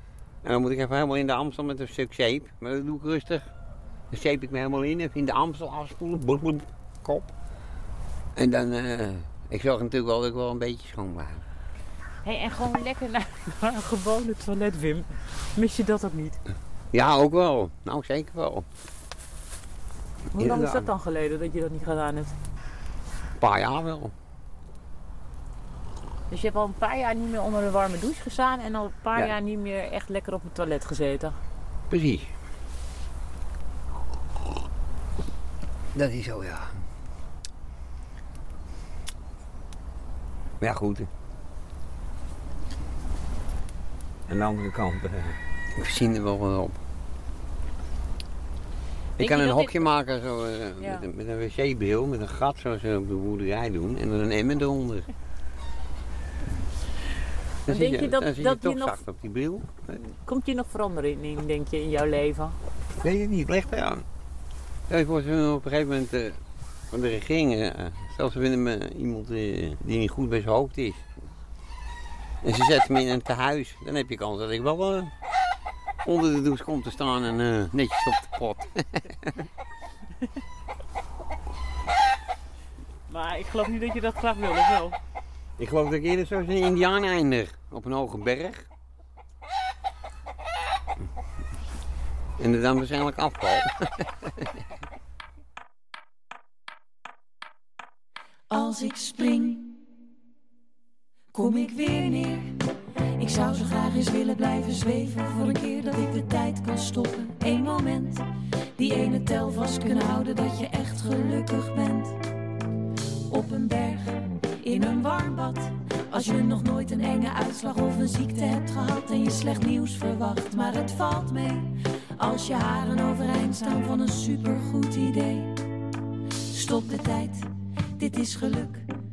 En dan moet ik even helemaal in de Amstel met een stuk zeep. Maar dat doe ik rustig. Dan zeep ik me helemaal in, even in de Amstel afspoelen, blub, blub, kop. En dan, eh, ik zorg natuurlijk wel dat ik wel een beetje schoon blijf. Hey, en gewoon lekker naar, naar een gewone toilet, Wim. Mis je dat ook niet? Ja, ook wel. Nou, zeker wel. Hoe lang is dat dan geleden dat je dat niet gedaan hebt? Een paar jaar wel. Dus je hebt al een paar jaar niet meer onder een warme douche gestaan en al een paar Ja. jaar niet meer echt lekker op het toilet gezeten. Precies. Dat is zo, ja. Maar ja, goed. hè. Aan de andere kant, eh, ik zie er wel wat op. Ik Denk kan je een dat dit- hokje maken zo, eh, Ja. met, een, met een wc-bril, met een gat zoals ze op de boerderij doen. En dan een emmer eronder. Dan denk je dat- dan zit dat je je nog- zacht op die bril. Komt je nog verandering in, denk je, in jouw leven? Weet je niet, leg eraan. Je voor, ze op een gegeven moment, eh, van de regering. eh, zelfs vinden me iemand die niet goed bij zijn hoofd is. En ze zetten me in een tehuis. Dan heb je kans dat ik wel onder de douche kom te staan en eh, netjes op de pot. Maar ik geloof niet dat je dat graag wil, of wel? ik geloof dat ik eerder zoals een indiaan eindig. Op een hoge berg. En er dan waarschijnlijk afval. Als ik spring, kom ik weer neer. Ik zou zo graag eens willen blijven zweven voor een keer dat ik de tijd kan stoppen. Eén moment, die ene tel vast kunnen houden dat je echt gelukkig bent. Op een berg, in een warm bad. Als je nog nooit een enge uitslag of een ziekte hebt gehad en je slecht nieuws verwacht, maar het valt mee. Als je haren overeind staan van een supergoed idee. Stop de tijd, dit is geluk.